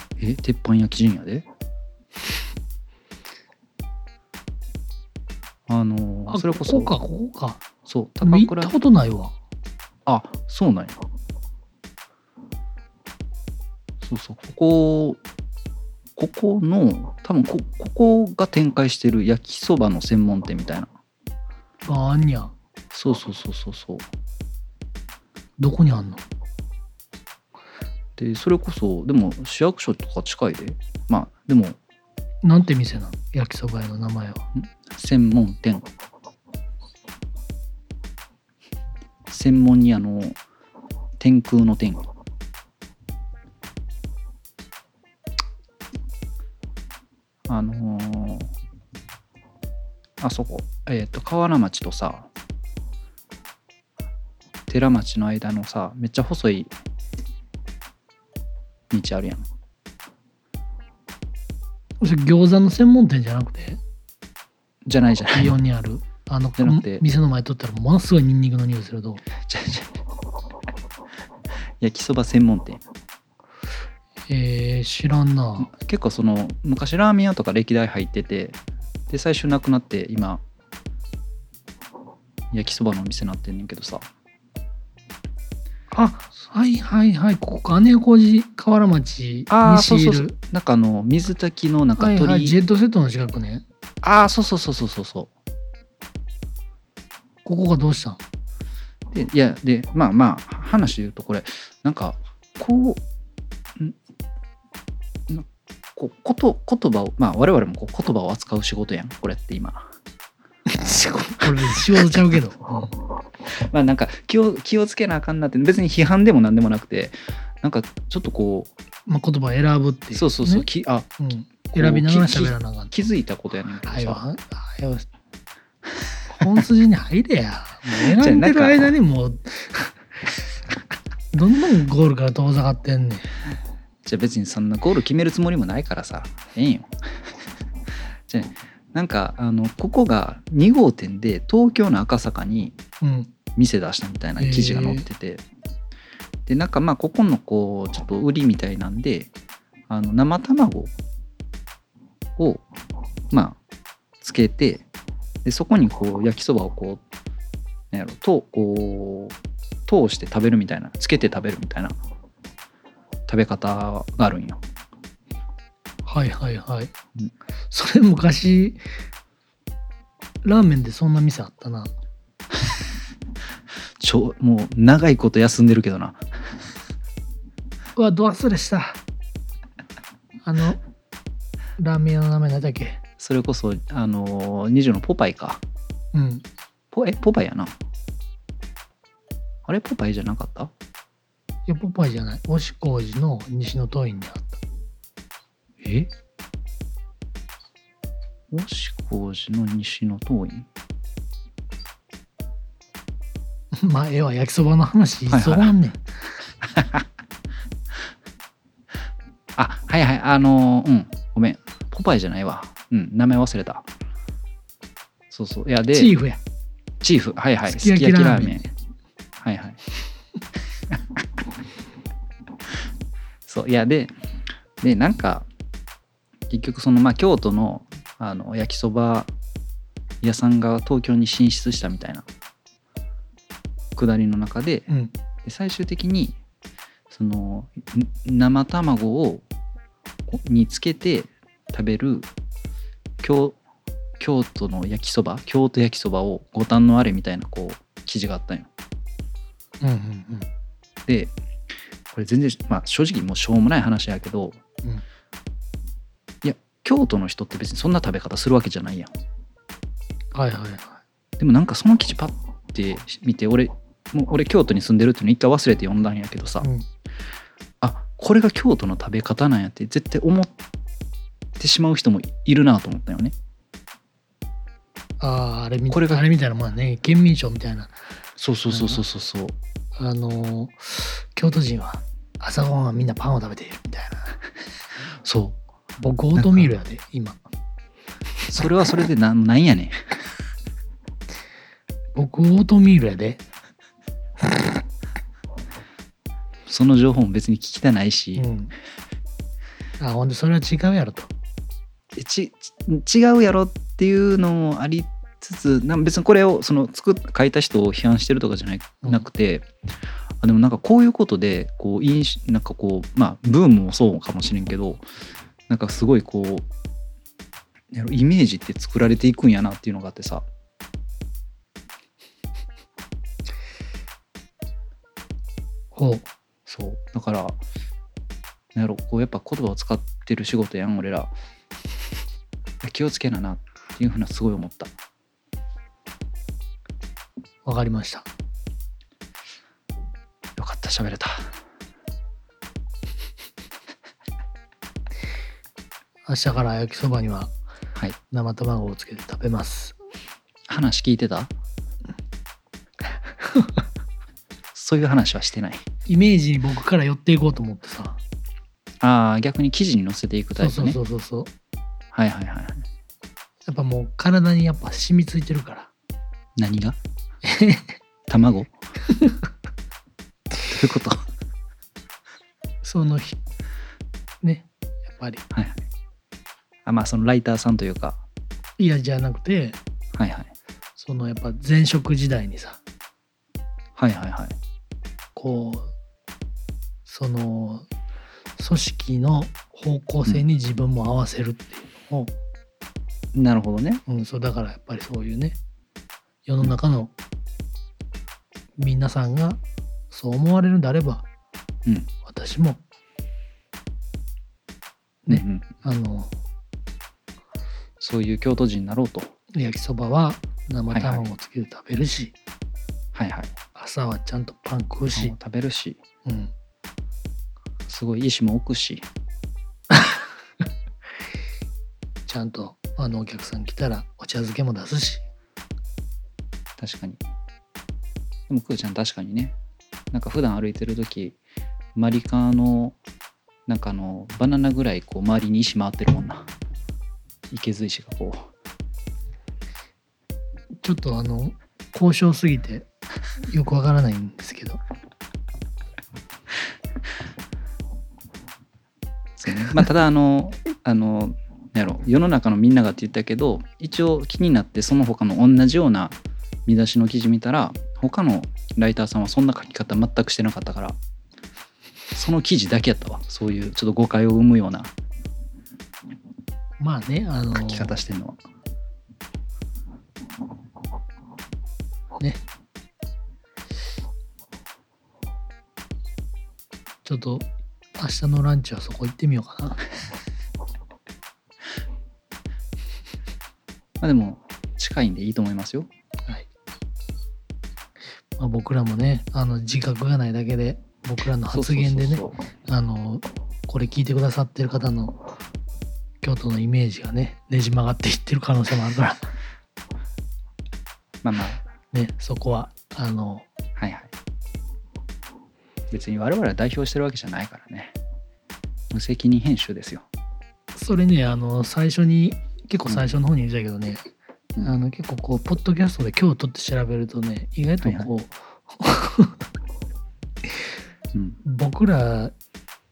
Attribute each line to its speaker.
Speaker 1: え、鉄板焼き陣やで。あのー
Speaker 2: あ、
Speaker 1: それこそ、
Speaker 2: ここか、ここか。
Speaker 1: そう、
Speaker 2: でも
Speaker 1: 高
Speaker 2: 行っ
Speaker 1: 倉
Speaker 2: た。ことないわ。
Speaker 1: あ、そうなんや。そうそう、ここ、ここの、多分こここが展開してる焼きそばの専門店みたいな。
Speaker 2: あ、あんにゃ。
Speaker 1: そうそうそうそうそう。
Speaker 2: どこにあんの
Speaker 1: で、それこそ、でも市役所とか近いで。まあ、でも、
Speaker 2: なんて店なの焼きそば屋の名前は。
Speaker 1: 専門店専門にあの天空の天あのーあそこえっ、と河原町とさ寺町の間のさめっちゃ細い道あるやん
Speaker 2: それ餃子の専門店じゃなくて、
Speaker 1: じゃないじゃない
Speaker 2: イオンにある。あの
Speaker 1: じゃなくて
Speaker 2: 店の前取ったらものすごいニンニクの匂いするとこ
Speaker 1: じゃじゃ焼きそば専門店
Speaker 2: えー、知らんな。
Speaker 1: 結構その昔ラーメン屋とか歴代入っててで最終なくなって今焼きそばのお店になってんねんけどさ
Speaker 2: あはいはいはいここか姉小路河原町
Speaker 1: ああ
Speaker 2: 西
Speaker 1: そう
Speaker 2: い
Speaker 1: そう
Speaker 2: る
Speaker 1: そうなんかあの水炊きのなんか
Speaker 2: はい
Speaker 1: 鳥、
Speaker 2: はいジェットセットの近くね
Speaker 1: ああそうそうそうそうそうそ
Speaker 2: ここがどうしたん
Speaker 1: うでいやでまあまあ話で言うとこれなんかこうんなこうこと言葉をまあ我々もこう言葉を扱う仕事やんこれって今
Speaker 2: 仕事これ仕事ちゃ うけど
Speaker 1: まあなんか気を気をつけなあかんなって別に批判でも何でもなくてなんかちょっとこ
Speaker 2: まあ言葉選ぶっていう、
Speaker 1: う
Speaker 2: ね、
Speaker 1: そうそうそう、きあ
Speaker 2: うん、選びながら喋らなあかん
Speaker 1: 気づいたことやねんけど
Speaker 2: はよ
Speaker 1: さ
Speaker 2: はよ本筋に入 れやもう選んでる間にもうどんどんゴールから遠ざかってんねん
Speaker 1: じゃあ別にそんなゴール決めるつもりもないからさええんよ じゃあなんかあのここが2号店で東京の赤坂に
Speaker 2: うん
Speaker 1: 店出したみたいな記事が載ってて、でなんかまあここのこうちょっと売りみたいなんであの生卵をまあつけてでそこにこう焼きそばをこうなんやろとこう通して食べるみたいなつけて食べるみたいな食べ方があるんよ。
Speaker 2: はいはいはい、
Speaker 1: うん
Speaker 2: それ昔ラーメンでそんな店あったな
Speaker 1: ちょもう長いこと休んでるけどな。
Speaker 2: うわど忘れしたあのラーメン屋の名前何だっけ
Speaker 1: それこそあの二条のポパイか。
Speaker 2: うん
Speaker 1: ポえポパイやな。あれポパイじゃなかった
Speaker 2: いやポパイじゃない押工事の西の桐院であった
Speaker 1: え星光寺の西の桐院
Speaker 2: まあ、ええわ、焼きそばの話、
Speaker 1: はいはい
Speaker 2: 急がんねん。
Speaker 1: あはいはいあのーうんごめんポパイじゃないわうん名前忘れたそうそういやで
Speaker 2: チーフや。
Speaker 1: チーフはいはい
Speaker 2: すき焼きラーメン
Speaker 1: はいはい そういやででなんか結局そのまあ京都のあの焼きそば屋さんが東京に進出したみたいなくだりの中で
Speaker 2: うん。
Speaker 1: で最終的にそのん生卵をこにつけて食べる京京都の焼きそば京都焼きそばを五反のあれみたいなこう記事があったんよ
Speaker 2: うんうん
Speaker 1: でこれ全然、まあ、正直もうしょうもない話やけど、
Speaker 2: うん
Speaker 1: いや京都の人って別にそんな食べ方するわけじゃないやん
Speaker 2: うん。はいはいはい。
Speaker 1: でもなんかその記事パッて見て俺もう俺京都に住んでるっていうの一回忘れて読んだんやけどさ、
Speaker 2: うん、
Speaker 1: あこれが京都の食べ方なんやって絶対思ってしまう人もいるなと思ったよね
Speaker 2: ああ、あれみ
Speaker 1: これが
Speaker 2: あれみたいなもんやね。県民賞みたいな。
Speaker 1: そうそうそうそうそうそう
Speaker 2: あのー京都人は朝ごはんはみんなパンを食べているみたいな。
Speaker 1: そ
Speaker 2: 僕、オートミールやで、今。
Speaker 1: うそれはそれでななんやねん
Speaker 2: 僕、オートミールやで。
Speaker 1: その情報も別に聞きたないし
Speaker 2: う、ん。あ、ほんで、それは違うやろと。
Speaker 1: えちち違うやろっていうのもありつつなん別にこれをその作っ書いた人を批判してるとかじゃない
Speaker 2: うん
Speaker 1: なくて、あでもなんかこういうことでこう飲酒なんかこうまあブームもそうかもしれんけどなんかすごいこうやろイメージって作られていくんやなっていうのがあってさ
Speaker 2: ほう。
Speaker 1: そうだからなんやろこうやっぱ言葉を使ってる仕事やん俺ら気をつけななっていうふうなすごい思った
Speaker 2: わかりました。
Speaker 1: よかった喋れた
Speaker 2: 明日から焼きそばには
Speaker 1: はい
Speaker 2: 生卵をつけて食べます。
Speaker 1: 話聞いてた そういう話はしてない
Speaker 2: イメージに僕から寄っていこうと思ってさ。
Speaker 1: ああ逆に記事に載せていくタ
Speaker 2: そ
Speaker 1: イ
Speaker 2: う
Speaker 1: プ
Speaker 2: そ
Speaker 1: ね
Speaker 2: うそうそうそう。
Speaker 1: はいはいはいはい
Speaker 2: やっぱもう体にやっぱ染みついてるから。
Speaker 1: 何 が卵 どういうことは
Speaker 2: その日、ね、やっぱり。
Speaker 1: いはいあまあそのライターさんというか
Speaker 2: いやじゃなくて、
Speaker 1: はいはい
Speaker 2: そのやっぱ前職時代にさ、
Speaker 1: はいはいはい
Speaker 2: こう、その、組織の方向性に自分も合わせるっていうのを
Speaker 1: なるほどね。
Speaker 2: うん、そうだからやっぱりそういうね世の中の皆さんがそう思われるんであれば、
Speaker 1: うん
Speaker 2: 私もね
Speaker 1: うんうん
Speaker 2: あの
Speaker 1: そういう京都人になろうと。
Speaker 2: 焼きそばは生
Speaker 1: はいはい
Speaker 2: 卵をつけて食べるし、
Speaker 1: はいはい。
Speaker 2: 朝はちゃんとパン食う
Speaker 1: パン
Speaker 2: し
Speaker 1: を、食べるし、
Speaker 2: うん、
Speaker 1: すごい意志も置くし。
Speaker 2: ちゃんとあのお客さん来たらお茶漬けも出すし
Speaker 1: 確かにでもくーちゃん確かにねなんか普段歩いてる時マリカーのなんかあのバナナぐらいこう周りに石回ってるもんな池津石がこう
Speaker 2: ちょっとあの交渉すぎ てよくわからないんですけど
Speaker 1: そうねまあただあのあのなんやろ世の中のみんながって言ったけど一応気になってその他の同じような見出しの記事見たら他のライターさんはそんな書き方全くしてなかったからその記事だけやったわそういうちょっと誤解を生むような
Speaker 2: まあねあの
Speaker 1: 書き方してんのは。
Speaker 2: ちょっと明日のランチはそこ行ってみようかな
Speaker 1: まあでも近いんでいいと思いますよ。
Speaker 2: はい。まあ、僕らもね、あの自覚がないだけで、僕らの発言でね、
Speaker 1: そうそうそう
Speaker 2: あの、これ聞いてくださってる方の京都のイメージがね、ねじ曲がっていってる可能性もあるから、
Speaker 1: まあまあ、
Speaker 2: ね、そこは、あの、
Speaker 1: はいはい。別に我々は代表してるわけじゃないからね。無責任編集ですよ。
Speaker 2: それね、あの、最初に、結構最初の方に言ってたけどね、
Speaker 1: うん
Speaker 2: あの結構こう、ポッドキャストで京都って調べるとね、意外とこう、
Speaker 1: うん。
Speaker 2: 僕ら